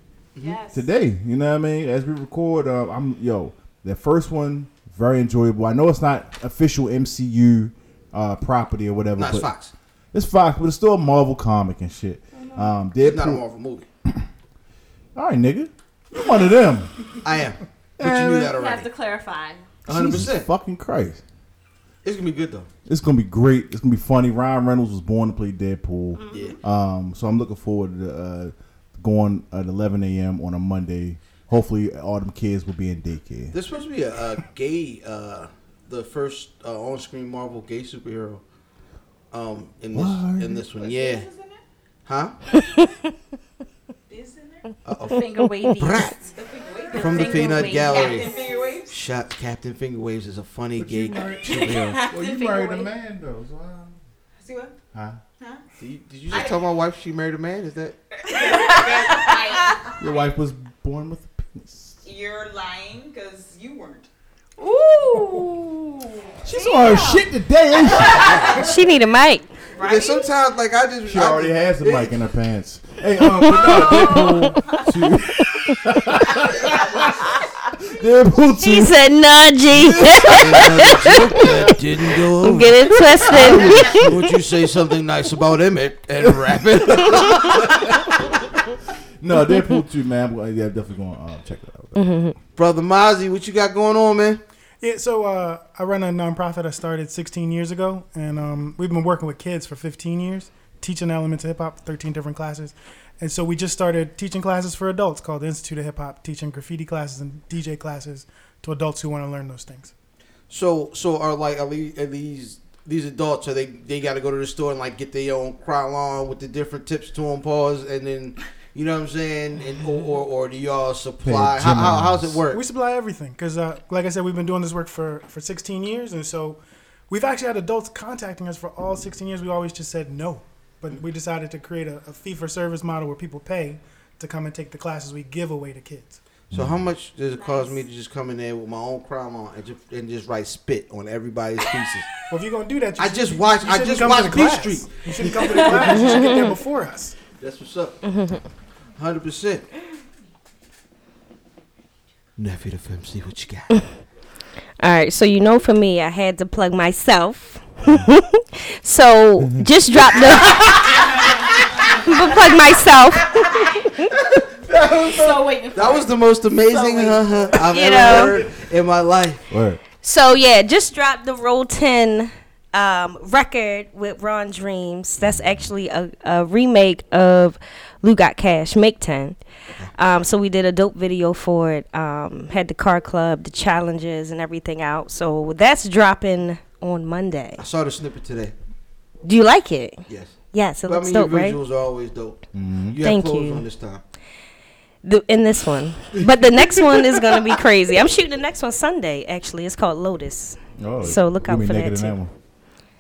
Yes. Today, you know what I mean? As we record, uh, I'm yo, the first one, very enjoyable. I know it's not official MCU uh, property or whatever. No, it's but Fox. It's Fox, but it's still a Marvel comic and shit. Um, It's not a Deadpool. Marvel movie. All right, nigga. You're one of them. I am. But you knew that You Uh, have to already. clarify. 100%. Jesus fucking Christ. It's gonna be good, though. It's gonna be great. It's gonna be funny. Ryan Reynolds was born to play Deadpool. Yeah. Um, so I'm looking forward to uh, going at 11 a.m. on a Monday. Hopefully, all them kids will be in daycare. There's supposed to be a, a gay, uh, the first uh, on screen Marvel gay superhero um, in this, What? in this one. Yeah. Huh? Isn't it? Finger wavy. Oh. Brat The finger wave? from the Finger Peanut wave. Gallery. Captain Finger Waves? Shut Captain Finger Waves is a funny But you gig. married- superhero. Well, you Captain married a Finger man though, so uh, I- See what? huh? Did you, did you just tell my wife she married a man? Is that I- Your wife was born with a penis. You're lying because you weren't. Ooh. She's on her shit today. Ain't she? She need a mic. Right? Because sometimes, like I just She I- already has a mic in her pants. Hey, um, but no, Deadpool. two- Deadpool He two. said, nah, G. That didn't go. Get it twisted. Would you say something nice about Emmett and rap it? No, Deadpool two, man. Well, yeah, I'm definitely going to uh, check it out. Mm-hmm. Brother Mozzie, what you got going on, man? Yeah, so uh, I run a nonprofit I started 16 years ago, and um, we've been working with kids for 15 years, teaching elements of hip hop, 13 different classes. And so we just started teaching classes for adults called the Institute of Hip Hop, teaching graffiti classes and DJ classes to adults who want to learn those things. So, so are like are these, are these these adults? Are they they got to go to the store and like get their own crown on with the different tips to them, pause, and then you know what I'm saying? And or or, or do y'all supply? Pay How, how, Gemini's. how's it work? We supply everything because, uh, like I said, we've been doing this work for, for 16 years, and so we've actually had adults contacting us for all 16 years. We always just said no, but we decided to create a, a fee for service model where people pay to come and take the classes we give away to kids. So Mm. how much does it cost me to just come in there with my own crown on and just, and just write spit on everybody's pieces? Well, if you're gonna do that, you I should- just watched- you I shouldn't just come to watched the Beat class. Street. You shouldn't come to the class. You should get there before us. That's what's up. Hundred percent. Nephew to Fem, see what you got. All right, so you know for me, I had to plug myself. so just drop the. but plug myself. So waiting for That was the most amazing So- huh I've You ever know. heard in my life. Word. So yeah, just dropped the Roll Ten um, record with Ron Dreams. That's actually a, a remake of Lou Got Cash, Make Ten. Um, so we did a dope video for it. Um, had the car club, the challenges, and everything out. So that's dropping on Monday. I saw the snippet today. Do you like it? Yes. Yes, it But I looks mean, dope, your right? visuals are always dope. You have Thank clothes you. on this time. The, in this one, but the next one is gonna be crazy. I'm shooting the next one Sunday. Actually, it's called Lotus. Oh, So look you out be for that, naked in too.